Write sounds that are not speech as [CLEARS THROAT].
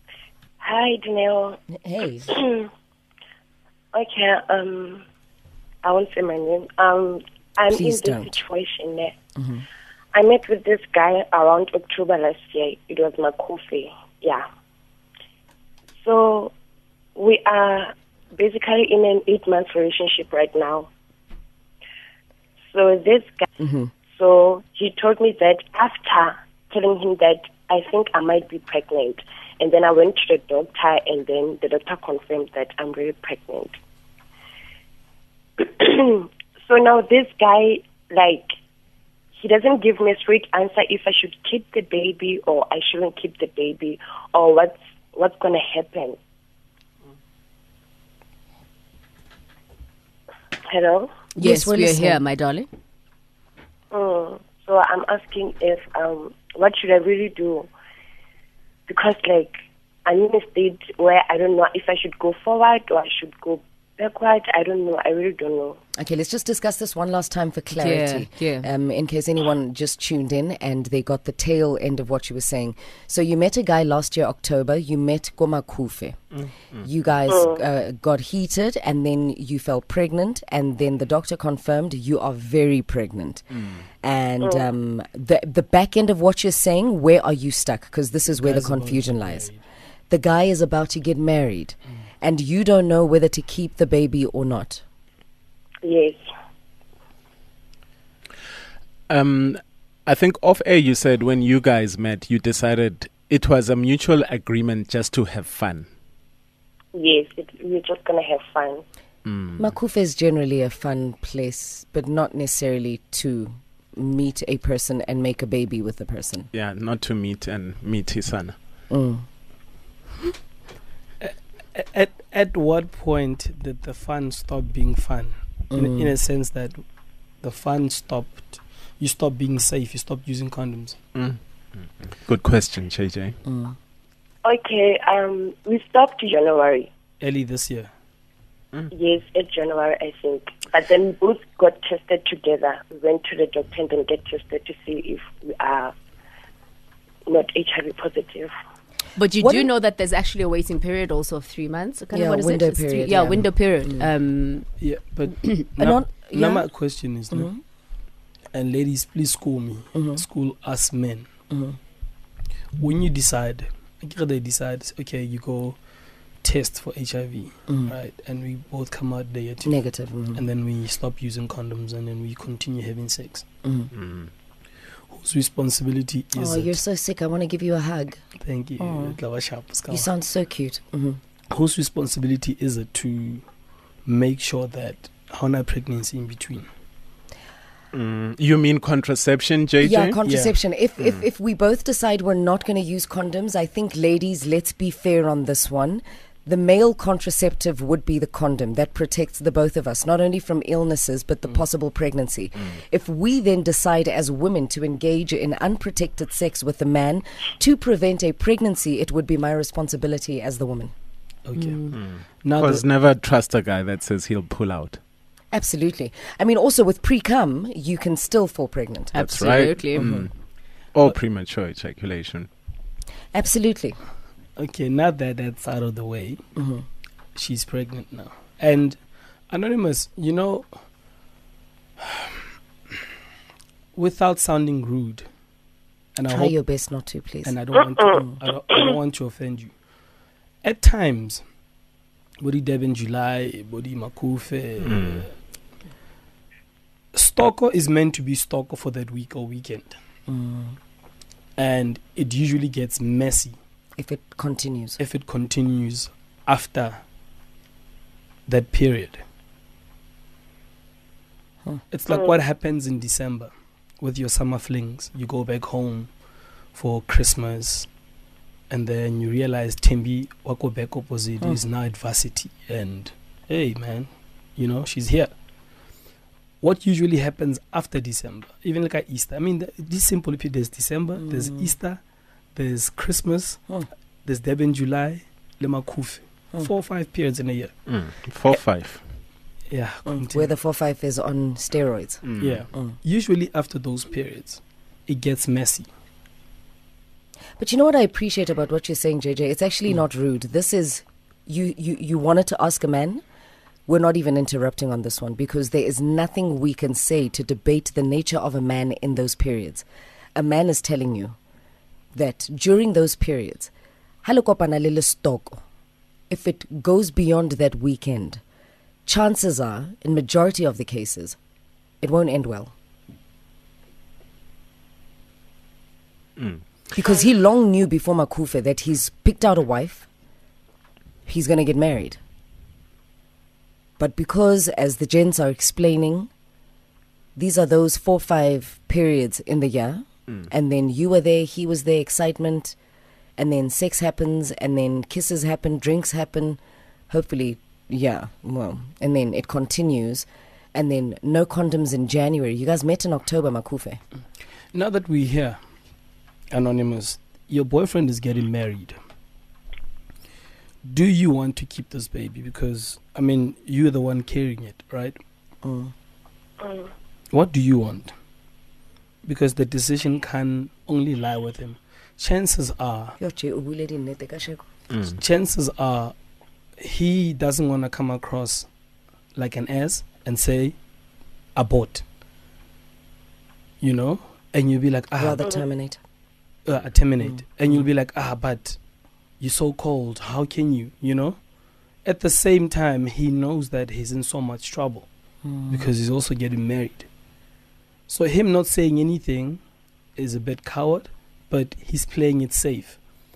Hi, Danelle. Hey. [CLEARS THROAT] Okay, um, I won't say my name. Um, I'm Please in this don't. situation there. I met with this guy around October last year. It was my coffee. Yeah. So we are basically in an eight month relationship right now. So this guy, mm-hmm. so he told me that after telling him that I think I might be pregnant, and then I went to the doctor, and then the doctor confirmed that I'm really pregnant. [CLEARS THROAT] so now this guy, like, he doesn't give me a straight answer if I should keep the baby or I shouldn't keep the baby or what's what's gonna happen. Hello. Yes, Yes, we're we are here, my darling. Mm. So I'm asking if um what should I really do? Because like I'm in a state where I don't know if I should go forward or I should go backward. I don't know. I really don't know. Okay, let's just discuss this one last time for clarity. Yeah, yeah. Um, in case anyone just tuned in and they got the tail end of what you were saying. So you met a guy last year, October. You met Goma Kufe. You guys uh, got heated and then you fell pregnant. And then the doctor confirmed you are very pregnant. And um, the, the back end of what you're saying, where are you stuck? Because this is where the Guy's about to confusion lies. The guy is about to get married. And you don't know whether to keep the baby or not. Yes. Um, I think off air you said when you guys met, you decided it was a mutual agreement just to have fun. Yes. It, we're just gonna have fun. Macufe is generally a fun place, but not necessarily to meet a person and make a baby with a person. Yeah, not to meet and meet his son. Mm. At at what point did the fun stop being fun? In, a- in a sense that the fun stopped. You stopped being safe. You stopped using condoms. Mm. Good question, JJ. Mm. Okay. Um, we stopped in January. Early this year. Yes, in January, I think. But then we both got tested together. We went to the doctor and then get tested to see if we are not HIV positive. But you What do do- know that there's actually a waiting period also of three months. Kind Yeah, of what is window it? It's three- period, yeah, yeah. window period. Mm. Um, Yeah, but [CLEARS THROAT] And now, on- yeah. my question is, no, mm-hmm. and ladies, please mm-hmm. school me, school us men. Mm-hmm. When you decide, like, they decide, okay, you go test for HIV, right, and we both come out negative, Negative. mhm. and then we stop using condoms, and then we continue having sex. Mm. Whose responsibility is Oh, it? you're so sick. I want to give you a hug. Thank you. Oh. Lava sharp, Scar. You sound so cute. hmm Whose responsibility is it to make sure that how no pregnancy in between? Mm. You mean contraception, JJ? Yeah, contraception. If, if Mm. if we both decide we're not going to use condoms, I think, ladies, let's be fair on this one. The male contraceptive would be the condom that protects the both of us, not only from illnesses but the possible pregnancy. If we then decide as women to engage in unprotected sex with a man to prevent a pregnancy, it would be my responsibility as the woman. Okay. Mm. Now, Because the, never trust a guy that says he'll pull out. Absolutely. I mean, also with pre cum, you can still fall pregnant. That's Absolutely. right. Mm. Or premature ejaculation. Absolutely. Okay, now that that's out of the way, Mhm. she's pregnant now. And anonymous, you know, without sounding rude, and I Try hope, your best not to, please. and I don't want to, I don't, I don't want to offend you. At times, body Durban July, body Macufe, Mm. stalker is meant to be stalker for that week or weekend, Mm. and it usually gets messy If it continues. if it continues after that period. Huh. It's like what happens in December with your summer flings. You go back home for Christmas, and then you realize Tembi Wako back opposite Hmm. is now at varsity, and hey, man, you know she's here. What usually happens after December, even like at Easter? I mean, this simple. If there's December, there's Mm. Easter, there's Christmas, Hmm. there's Deb in July, Lema Kufi. four or five periods in a year. Mm. Four five. Yeah, Mm. Where the 4 5 is on steroids. Mm. yeah. Mm. Usually after those periods, it gets messy. But you know what I appreciate about what you're saying, JJ? It's actually Mm. not rude. This is you, you you wanted to ask a man. We're not even interrupting on this one because there is nothing we can say to debate the nature of a man in those periods. A man is telling you that during those periods, halokopana le stoko, if it goes beyond that weekend, chances are, in majority of the cases, it won't end well. Mm. Because he long knew before Macufe that he's picked out a wife, he's going to get married. But because, as the gents are explaining, these are those four, five periods in the year, Mm. and then you were there, he was there, excitement, and then sex happens, and then kisses happen, drinks happen, hopefully, yeah, well, and then it continues, and then no condoms in January. You guys met in October, Macufe. Now that we're here, Anonymous, your boyfriend is getting married. Do you want to keep this baby? Because, I mean, you're the one carrying it, right? Mm. Mm. What do you want? Because the decision can only lie with him. Chances are, Yo, Che, o buile dinnete kasheko. Mm. chances are, he doesn't want to come across like an ass and say, abort. You know? And you'll be like, ah, rather terminate. uh, terminate Mm. and you'll be like ah but you're so cold how can you you know at the same time he knows that he's in so much trouble Mm. because he's also getting married so him not saying anything is a bit coward but he's playing it safe.